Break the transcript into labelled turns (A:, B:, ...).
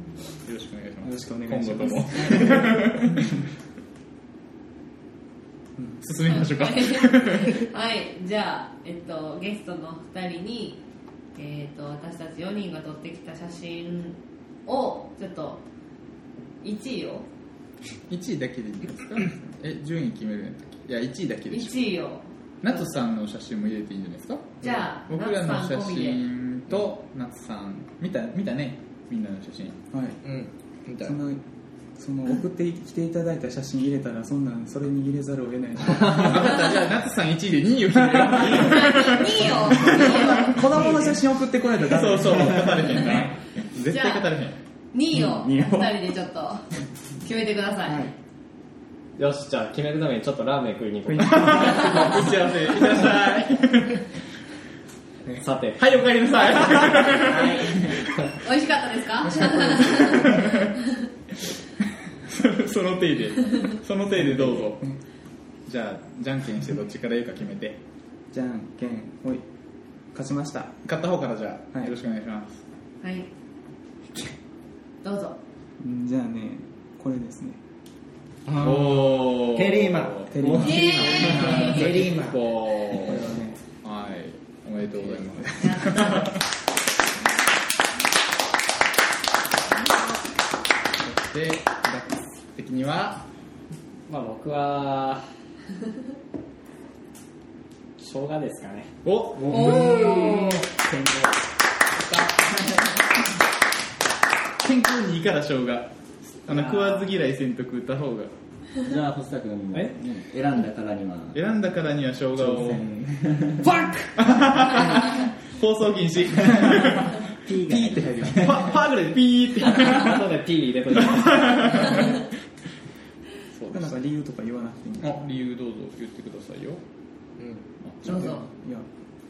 A: よろしくお願いします
B: よろしくお願いします
A: 今後とも進みましょうか
C: はい、じゃあ、えっと、ゲストの2人に、えっと、私たち4人が撮ってきた写真をちょっと1位を
A: 1位だけでいいんです かえ順位決めるんやったっけいや1位だけでしょ
C: 1位を
A: 夏さんの写真も入れていいんじゃないですか
C: じゃあ
A: 僕らの
C: 夏さん
A: 写
C: 込みで
A: 真と夏さん見た見たねみんなの写 真
B: はい
D: うんみたい
B: そ
D: な
B: のその送ってきていただいた写真入れたらそんなんそれに入れざるを得ない 子
A: あ分かったじゃあ夏さん1位で2位を決め
C: 2位を
A: よ
C: 2位を
B: 供の写真送ってこないとダメ
A: うそう語れへんな絶対語れへん
C: 2位を
B: 二位を
C: 2人でちょっと決めてください、
E: よしじゃあ決めるためにちょっとラーメン食いに行こうか
A: 打ち合わせいってらっしゃい
E: さて
A: はいお帰りなさい
C: 美味しかったですか
A: そその手でその手でどうぞじゃあじゃんけんしてどっちからいいか決めて
B: じゃんけんほい勝ちました
A: 買った方からじゃあ、
B: はい
A: よろしくお願いします
C: はいどうぞ
B: んじゃあねこれですね
A: おお
D: テリーマン
B: テレビ
C: イエーイ
D: テリーマン
A: こ
B: これはね
A: うはいおめでとうございますそしてダックス的には
E: まあ僕は生姜ですかね
A: お
C: おお
A: 健康にいいから生姜あの食わず嫌いせんと食った方が
F: じゃあ、星田君も、
E: え
F: うん選んだからには、
A: 選んだからには生姜を
F: ファック
A: 放送禁 止
F: ピーって入る。
A: パパーぐらいでピーって
E: 後で P 入れときます
A: そう
B: なんか理由とか言わなくていい
A: あ理由どうぞ言ってくださいよ
C: どうぞ
B: いや